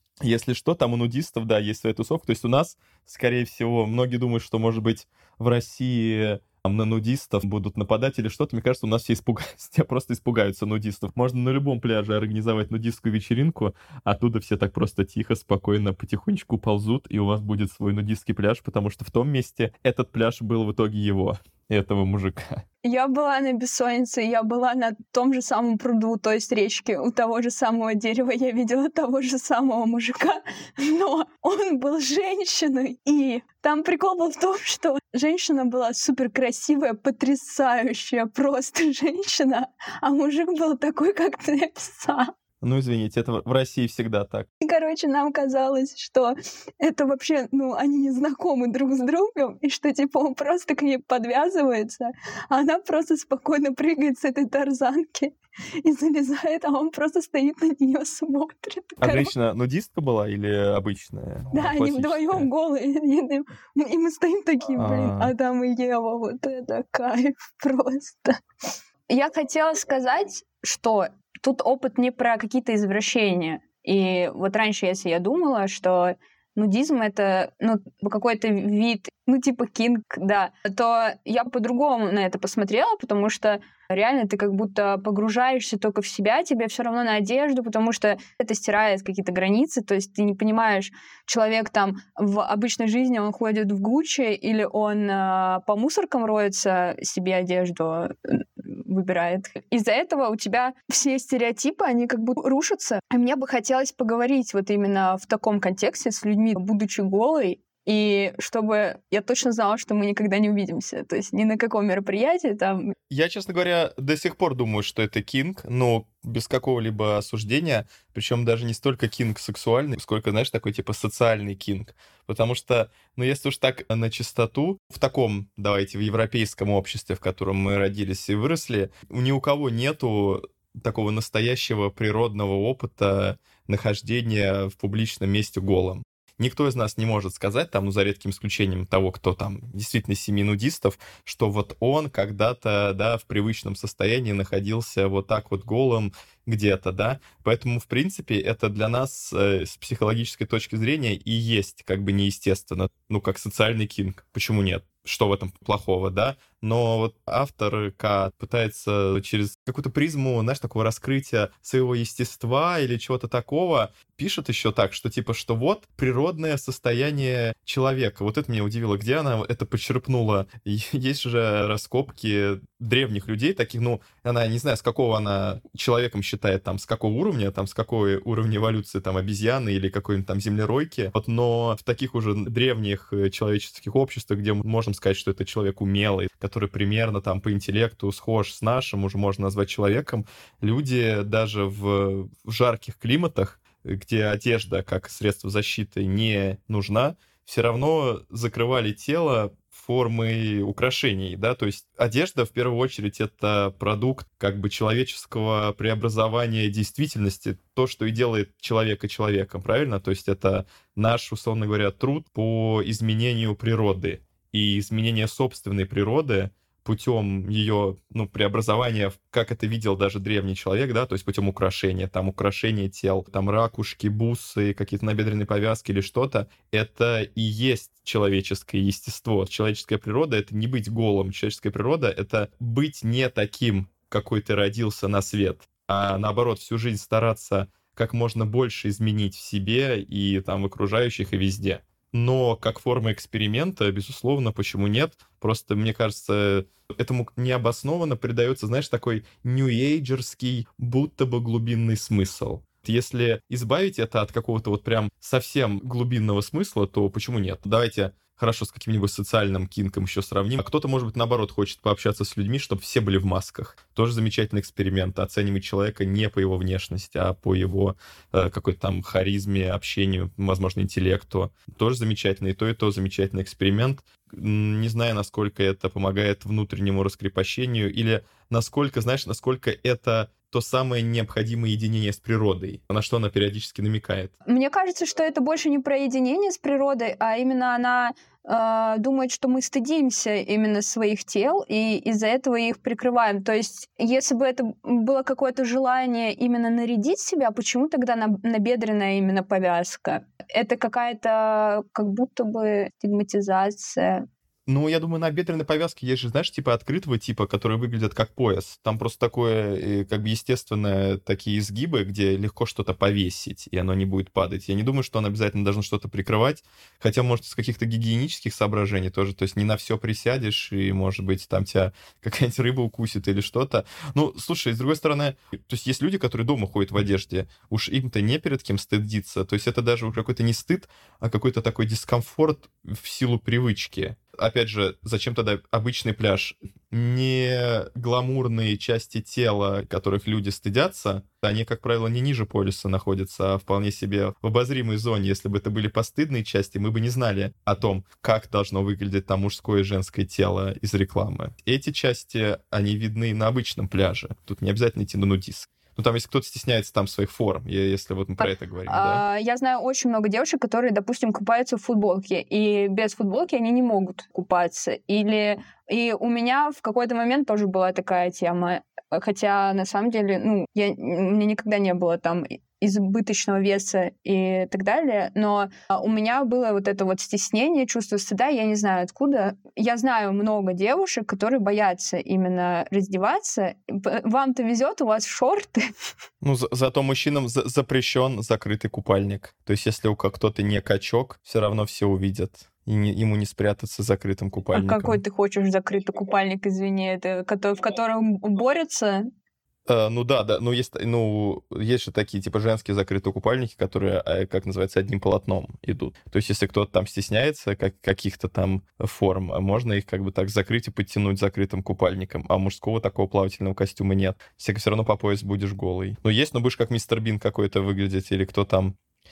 Если что, там у нудистов, да, есть своя тусовка. То есть у нас, скорее всего, многие думают, что, может быть, в России там, на нудистов будут нападать или что-то, мне кажется, у нас все испугаются, все просто испугаются нудистов. Можно на любом пляже организовать нудистскую вечеринку, оттуда все так просто тихо, спокойно, потихонечку ползут, и у вас будет свой нудистский пляж, потому что в том месте этот пляж был в итоге его этого мужика. Я была на бессоннице, я была на том же самом пруду, то есть речке, у того же самого дерева. Я видела того же самого мужика, но он был женщиной. И там прикол был в том, что женщина была супер красивая, потрясающая просто женщина, а мужик был такой, как ты написал. Ну, извините, это в России всегда так. И, короче, нам казалось, что это вообще, ну, они не знакомы друг с другом, и что, типа, он просто к ней подвязывается, а она просто спокойно прыгает с этой тарзанки и залезает, а он просто стоит на нее смотрит. А женщина нудистка была или обычная? Да, они вдвоем голые. И мы стоим такие, блин, а там и Ева, вот это кайф просто. Я хотела сказать, что тут опыт не про какие-то извращения. И вот раньше, если я думала, что нудизм — это ну, какой-то вид, ну, типа кинг, да, то я по-другому на это посмотрела, потому что реально ты как будто погружаешься только в себя, тебе все равно на одежду, потому что это стирает какие-то границы, то есть ты не понимаешь, человек там в обычной жизни, он ходит в Гуччи или он э, по мусоркам роется себе одежду, выбирает. Из-за этого у тебя все стереотипы, они как бы рушатся. И мне бы хотелось поговорить вот именно в таком контексте с людьми, будучи голой, и чтобы я точно знала, что мы никогда не увидимся. То есть ни на каком мероприятии там... Я, честно говоря, до сих пор думаю, что это кинг, но без какого-либо осуждения, причем даже не столько кинг сексуальный, сколько, знаешь, такой типа социальный кинг. Потому что, ну, если уж так на чистоту, в таком, давайте, в европейском обществе, в котором мы родились и выросли, ни у кого нету такого настоящего природного опыта нахождения в публичном месте голым никто из нас не может сказать, там, ну, за редким исключением того, кто там действительно семи нудистов, что вот он когда-то, да, в привычном состоянии находился вот так вот голым где-то, да. Поэтому, в принципе, это для нас э, с психологической точки зрения и есть как бы неестественно, ну, как социальный кинг. Почему нет? Что в этом плохого, да? Но вот автор К пытается через какую-то призму, знаешь, такого раскрытия своего естества или чего-то такого, пишет еще так, что типа, что вот природное состояние человека. Вот это меня удивило, где она это почерпнула. Есть же раскопки древних людей, таких, ну, она, не знаю, с какого она человеком считает, там, с какого уровня, там, с какой уровня эволюции, там, обезьяны или какой-нибудь там землеройки. Вот, но в таких уже древних э, человеческих обществах, где мы можем сказать, что это человек умелый, который который примерно там по интеллекту схож с нашим, уже можно назвать человеком, люди даже в, в жарких климатах, где одежда как средство защиты не нужна, все равно закрывали тело формы украшений, да, то есть одежда в первую очередь это продукт как бы человеческого преобразования действительности, то, что и делает человека человеком, правильно? То есть это наш, условно говоря, труд по изменению природы и изменение собственной природы путем ее, ну, преобразования, как это видел даже древний человек, да, то есть путем украшения, там украшения тел, там ракушки, бусы, какие-то набедренные повязки или что-то, это и есть человеческое естество. Человеческая природа — это не быть голым. Человеческая природа — это быть не таким, какой ты родился на свет, а наоборот всю жизнь стараться как можно больше изменить в себе и там в окружающих и везде но как форма эксперимента, безусловно, почему нет? Просто, мне кажется, этому необоснованно придается, знаешь, такой нью-эйджерский, будто бы глубинный смысл. Если избавить это от какого-то вот прям совсем глубинного смысла, то почему нет? Давайте хорошо с каким-нибудь социальным кинком еще сравним. А кто-то, может быть, наоборот, хочет пообщаться с людьми, чтобы все были в масках. Тоже замечательный эксперимент. Оценивать человека не по его внешности, а по его э, какой-то там харизме, общению, возможно, интеллекту. Тоже замечательный. И то, и то замечательный эксперимент. Не знаю, насколько это помогает внутреннему раскрепощению или насколько, знаешь, насколько это то самое необходимое единение с природой, на что она периодически намекает. Мне кажется, что это больше не про единение с природой, а именно она э, думает, что мы стыдимся именно своих тел и из-за этого их прикрываем. То есть, если бы это было какое-то желание именно нарядить себя, почему тогда на, набедренная именно повязка? Это какая-то как будто бы стигматизация ну, я думаю, на бедренной повязке есть же, знаешь, типа открытого типа, которые выглядят как пояс. Там просто такое, э, как бы, естественное такие изгибы, где легко что-то повесить, и оно не будет падать. Я не думаю, что он обязательно должен что-то прикрывать, хотя, может, из каких-то гигиенических соображений тоже, то есть не на все присядешь, и, может быть, там тебя какая-нибудь рыба укусит или что-то. Ну, слушай, с другой стороны, то есть есть люди, которые дома ходят в одежде, уж им-то не перед кем стыдиться, то есть это даже какой-то не стыд, а какой-то такой дискомфорт в силу привычки опять же, зачем тогда обычный пляж? Не гламурные части тела, которых люди стыдятся, они, как правило, не ниже полюса находятся, а вполне себе в обозримой зоне. Если бы это были постыдные части, мы бы не знали о том, как должно выглядеть там мужское и женское тело из рекламы. Эти части, они видны на обычном пляже. Тут не обязательно идти на нудиск. Ну, там, если кто-то стесняется там своих форм, если вот мы про это говорим, а, да? Я знаю очень много девушек, которые, допустим, купаются в футболке, и без футболки они не могут купаться. Или... И у меня в какой-то момент тоже была такая тема. Хотя, на самом деле, ну, я... у меня никогда не было там избыточного веса и так далее. Но а, у меня было вот это вот стеснение, чувство стыда, я не знаю откуда. Я знаю много девушек, которые боятся именно раздеваться. Вам-то везет, у вас шорты. Ну, за зато мужчинам за запрещен закрытый купальник. То есть, если у кто-то не качок, все равно все увидят и не, ему не спрятаться закрытым купальником. А какой ты хочешь закрытый купальник, извини, это в котором борются Uh, ну да, да, ну есть, ну есть же такие типа женские закрытые купальники, которые, э, как называется, одним полотном идут. То есть если кто-то там стесняется как, каких-то там форм, можно их как бы так закрыть и подтянуть закрытым купальником, а мужского такого плавательного костюма нет. Все все равно по пояс будешь голый. Ну есть, но будешь как мистер Бин какой-то выглядеть или кто там